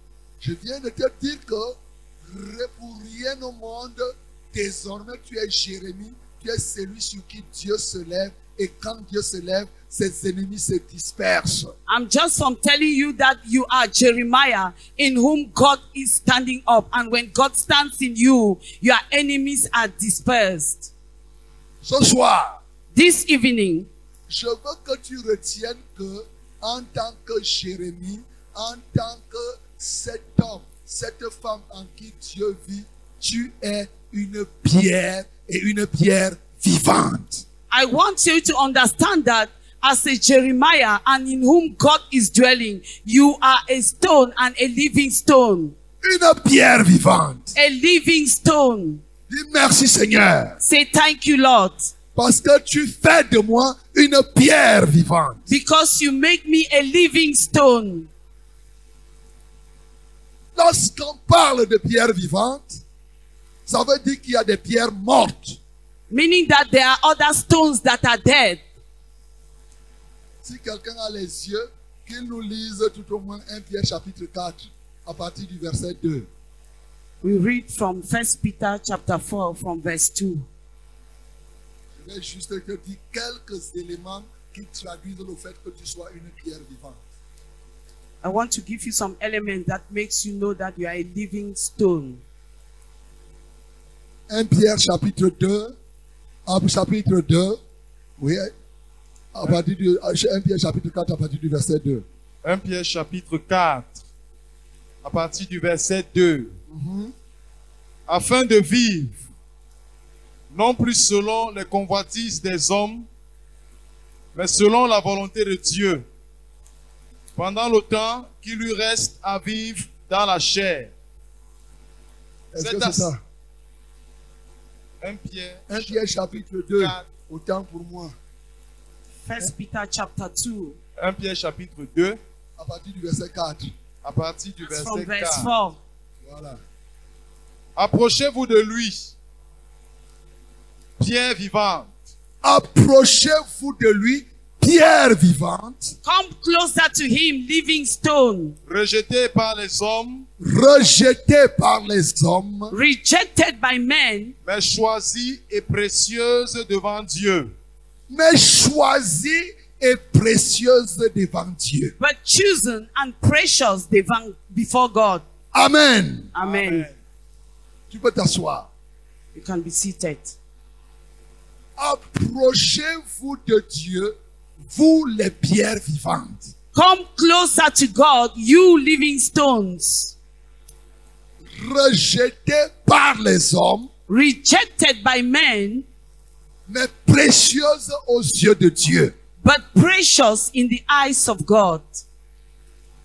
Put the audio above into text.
Je viens de te dire que re- pour rien au monde, désormais tu es Jérémie, tu es celui sur qui Dieu se lève. Et quand Dieu se lève, ses ennemis se dispersent. I'm just from telling you that you are Jeremiah in whom God is standing up. And when God stands in you, your enemies are dispersed. Ce soir, This evening, je veux que tu retiennes que, en tant que Jérémie, en tant que cet homme, cette femme en qui Dieu vit, tu es une pierre et une pierre vivante. I want you to understand that as a Jeremiah and in whom God is dwelling, you are a stone and a living stone. Une pierre vivante. A living stone. Dis merci Seigneur, Say thank you, Lord, parce que tu fais de moi une pierre vivante. because you make me a living stone. Lorsqu'on parle de pierre vivante, ça veut dire qu'il y a des pierres mortes. Meaning that there are other stones that are dead. Si quelqu'un a les yeux, qu'il nous lise tout au moins 1 Pierre chapitre 4 à partir du verset 2. We read from First Peter chapter 4 from verse 2. Je vais juste te dire quelques éléments qui traduisent le fait que tu sois une pierre vivante. I want to give you some element that makes you know that you are a living stone. 1 Pierre chapitre 2, ah, chapitre 2, oui, à partir du, 1 Pierre chapitre 4 à partir du verset 2. 1 Pierre chapitre 4, à partir du verset 2. Afin de vivre, non plus selon les convoitises des hommes, mais selon la volonté de Dieu, pendant le temps qui lui reste à vivre dans la chair. Est-ce C'est que à- c'est ça? 1 Pierre 1 Pierre chapitre 2, Quatre. autant pour moi, First Peter chapter 2, 1 Pierre chapitre 2, à partir du verset 4. à partir du that's verset from verse 4. 4. Voilà. Approchez-vous de lui, pierre vivante, Approchez-vous de lui, pierre vivante, Come closer to him, living stone, rejetée par les hommes, rejetée par les hommes, rejected by men, mais choisie et précieuse devant Dieu. mais choisie et précieuse devant Dieu. but chosen and precious devant- before God. Amen. Amen. Tu peux t'asseoir. You can be seated. Approchez-vous de Dieu, vous les pierres vivantes. Come closer to God, you living stones, Rejetées par les hommes, rejected by men, mais précieuses aux yeux de Dieu. but precious in the eyes of God.